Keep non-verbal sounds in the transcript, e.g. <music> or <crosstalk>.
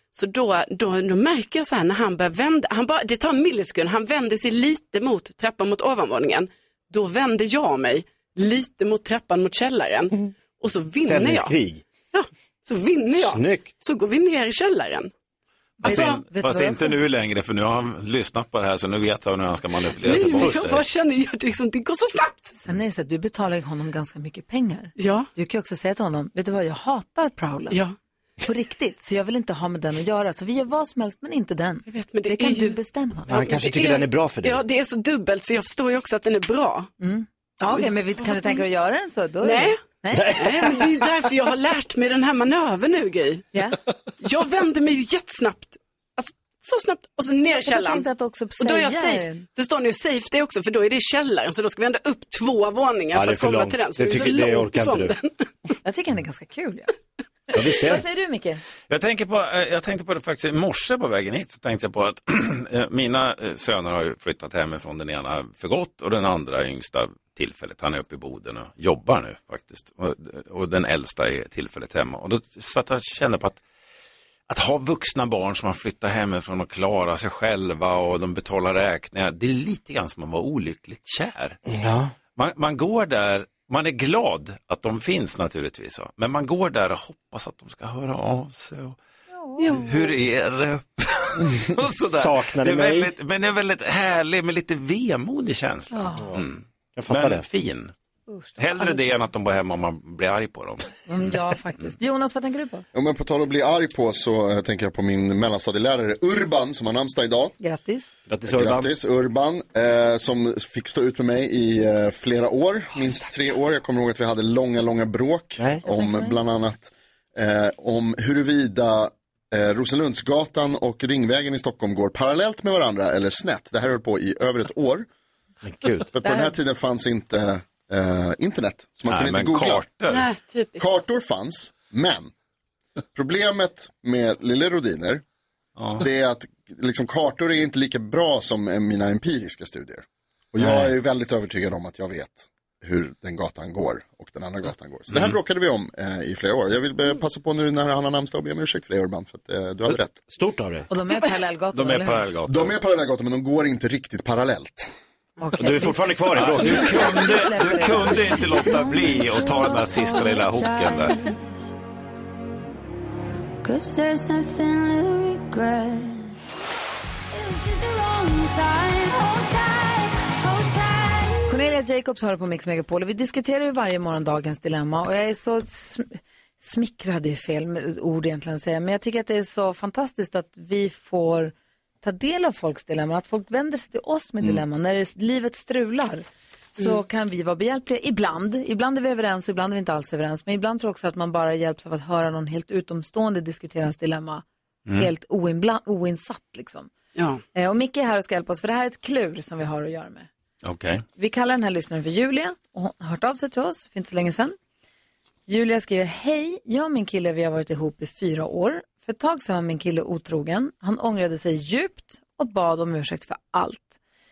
Så då, då, då märker jag så här när han börjar vända, han bara, det tar en millisekund, han vänder sig lite mot trappan mot ovanvåningen. Då vänder jag mig lite mot trappan mot källaren Mm. och så vinner jag. Ställningskrig. Så vinner jag. Snyggt. Så går vi ner i källaren. Alltså, Fast, Vet- in, vet du fast vad jag inte sa? nu längre, för nu har han lyssnat på det här, så nu vet han hur han ska manipulera Nej, men tillbaka jag bara det. känner ju att liksom, det går så snabbt. Sen är det så att du betalar ju honom ganska mycket pengar. Ja. Du kan ju också säga till honom, vet du vad, jag hatar prowlen. Ja. På riktigt, så jag vill inte ha med den att göra. Så vi gör vad som helst men inte den. Jag vet, men det kan du bestämma. Ja, han kanske tycker den är bra för dig. Ja, det är så dubbelt för jag förstår ju också att den är bra. Mm. Ja, okej, men vi- kan du tänka dig att göra den så? Då är Nej. det- Nej. men det är ju därför jag har lärt mig den här manövern nu, Gry. Jag vänder mig jättesnabbt. Alltså, så snabbt och så ner i Jag källaren. tänkte att också Och då är jag säga- safe. Förstår ni hur safe det är också? För då är det i källaren. Så då ska vi ändå upp två våningar Ja, för det är att för komma långt. till den. Så det Det är så tycker- det långt orkar inte ifrån du. den. Jag tycker den är ganska kul. Ja. Ja, visst är Vad det. säger du, Micke? Jag, tänker på, eh, jag tänkte på det faktiskt i morse på vägen hit, så tänkte jag på att <clears throat> eh, mina eh, söner har ju flyttat hemifrån, den ena för gott och den andra yngsta tillfället. Han är uppe i Boden och jobbar nu faktiskt. Och, och den äldsta är tillfället hemma. Och då satt jag och kände på att att ha vuxna barn som har flyttat hemifrån och klarar sig själva och de betalar räkningar, det är lite grann som att vara olyckligt kär. Ja. Man, man går där, man är glad att de finns naturligtvis, va? men man går där och hoppas att de ska höra av sig. Och, Hur är det? <laughs> och sådär. Saknar ni det är mig? väldigt, Men det är väldigt härlig, men lite vemodig känsla. Ja. Mm. Jag fattar men det. fin. Hellre det än att de bor hemma och man blir <laughs> arg på dem. Mm, ja, faktiskt. Jonas, vad tänker du på? Ja, men på tal om att bli arg på så eh, tänker jag på min mellanstadielärare Urban som har namnsdag idag. Grattis. Grattis Grattis Urban, eh, som fick stå ut med mig i eh, flera år, minst tre år. Jag kommer ihåg att vi hade långa, långa bråk om bland annat eh, om huruvida eh, Rosenlundsgatan och Ringvägen i Stockholm går parallellt med varandra eller snett. Det här höll på i över ett år. Men gud. För på den här tiden fanns inte eh, internet, så man Nej, kunde inte men googla. kartor. Nej, typ. typiskt. Kartor fanns, men problemet med Lille Rodiner det är att liksom, kartor är inte lika bra som eh, mina empiriska studier. Och jag Nej. är väldigt övertygad om att jag vet hur den gatan går och den andra gatan går. Så det här Mm. bråkade vi om eh, i flera år. Jag vill Mm. eh, passa på nu när han har namnsdag och be om ursäkt för det Urban, för att eh, du hade rätt. Stort av dig. Och de är <laughs> parallellgator, eller hur? De är parallellgator men de går inte riktigt parallellt. Okej. Du är fortfarande kvar i bråk. Du kunde, du kunde inte låta bli att ta den där sista lilla hooken där. Cause there's nothing to regret. Cornelia Jacobs hör på Mix Megapol och vi diskuterar ju varje morgon dagens dilemma och jag är så sm- smickrad, det är fel med- ord egentligen att säga, men jag tycker att det är så fantastiskt att vi får ta del av folks dilemman, att folk vänder sig till oss med Mm. dilemman. När det, livet strular så Mm. kan vi vara behjälpliga ibland. Ibland är vi överens och ibland är vi inte alls överens, men ibland tror jag också att man bara hjälps av att höra någon helt utomstående diskutera ens dilemma Mm. helt oinbla- oinsatt liksom. Ja. Eh, och Micke är här och ska hjälpa oss, för det här är ett klur som vi har att göra med. Okej. Vi kallar den här lyssnaren för Julia och hon har hört av sig till oss för inte så länge sedan. Julia skriver, hej, jag och min kille vi har varit ihop i fyra år. För ett tag sedan var min kille otrogen. Han ångrade sig djupt och bad om ursäkt för allt.